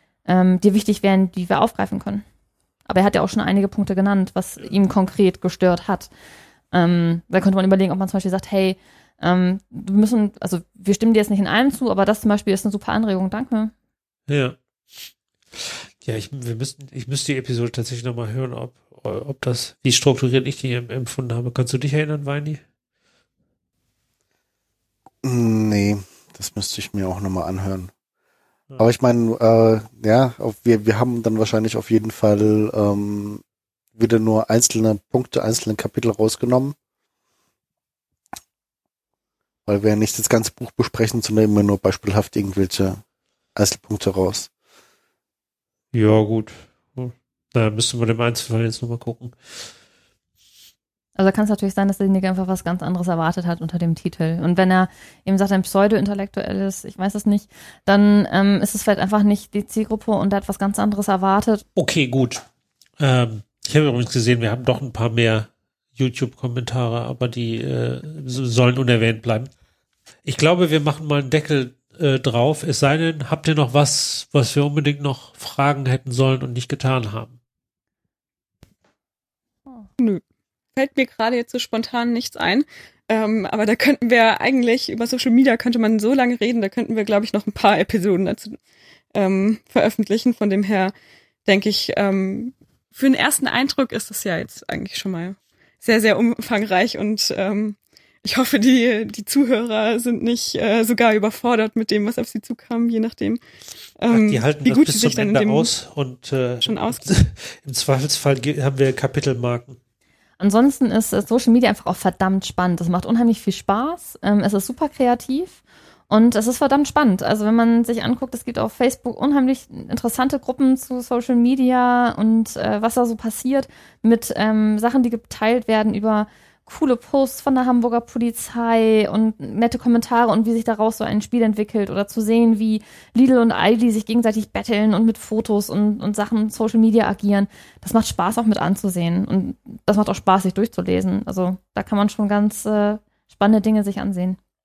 ähm, dir wichtig wären, die wir aufgreifen können. Aber er hat ja auch schon einige Punkte genannt, was ihm konkret gestört hat. Ähm, da könnte man überlegen, ob man zum Beispiel sagt, hey, ähm, wir müssen, also wir stimmen dir jetzt nicht in allem zu, aber das zum Beispiel ist eine super Anregung, danke. Ja. Ja, ich, wir müssten, ich müsste die Episode tatsächlich nochmal hören, ob, ob das, wie strukturiert ich die empfunden habe. Kannst du dich erinnern, Weini? Nee, das müsste ich mir auch nochmal anhören. Aber ich meine, äh, ja, auf, wir, wir haben dann wahrscheinlich auf jeden Fall ähm, wieder nur einzelne Punkte, einzelne Kapitel rausgenommen. Weil wir ja nicht das ganze Buch besprechen, sondern immer nur beispielhaft irgendwelche Einzelpunkte raus. Ja, gut. Da müsste man im Einzelfall jetzt nochmal gucken. Also kann es natürlich sein, dass derjenige einfach was ganz anderes erwartet hat unter dem Titel. Und wenn er eben sagt, ein Pseudo-intellektuelles, ich weiß es nicht, dann ähm, ist es vielleicht einfach nicht die Zielgruppe und er hat was ganz anderes erwartet. Okay, gut. Ähm, ich habe übrigens gesehen, wir haben doch ein paar mehr YouTube-Kommentare, aber die äh, sollen unerwähnt bleiben. Ich glaube, wir machen mal einen Deckel äh, drauf. Es sei denn, habt ihr noch was, was wir unbedingt noch fragen hätten sollen und nicht getan haben? Nö fällt mir gerade jetzt so spontan nichts ein. Ähm, aber da könnten wir eigentlich, über Social Media könnte man so lange reden, da könnten wir, glaube ich, noch ein paar Episoden dazu ähm, veröffentlichen. Von dem her denke ich, ähm, für einen ersten Eindruck ist das ja jetzt eigentlich schon mal sehr, sehr umfangreich und ähm, ich hoffe, die, die Zuhörer sind nicht äh, sogar überfordert mit dem, was auf sie zukam, je nachdem. Ähm, Ach, die halten wie gut bis sie sich zum Ende aus und äh, schon aus. im Zweifelsfall haben wir Kapitelmarken. Ansonsten ist Social Media einfach auch verdammt spannend. Es macht unheimlich viel Spaß. Ähm, es ist super kreativ. Und es ist verdammt spannend. Also wenn man sich anguckt, es gibt auf Facebook unheimlich interessante Gruppen zu Social Media und äh, was da so passiert mit ähm, Sachen, die geteilt werden über coole Posts von der Hamburger Polizei und nette Kommentare und wie sich daraus so ein Spiel entwickelt oder zu sehen, wie Lidl und Aldi sich gegenseitig betteln und mit Fotos und, und Sachen Social Media agieren. Das macht Spaß auch mit anzusehen und das macht auch Spaß, sich durchzulesen. Also da kann man schon ganz äh, spannende Dinge sich ansehen.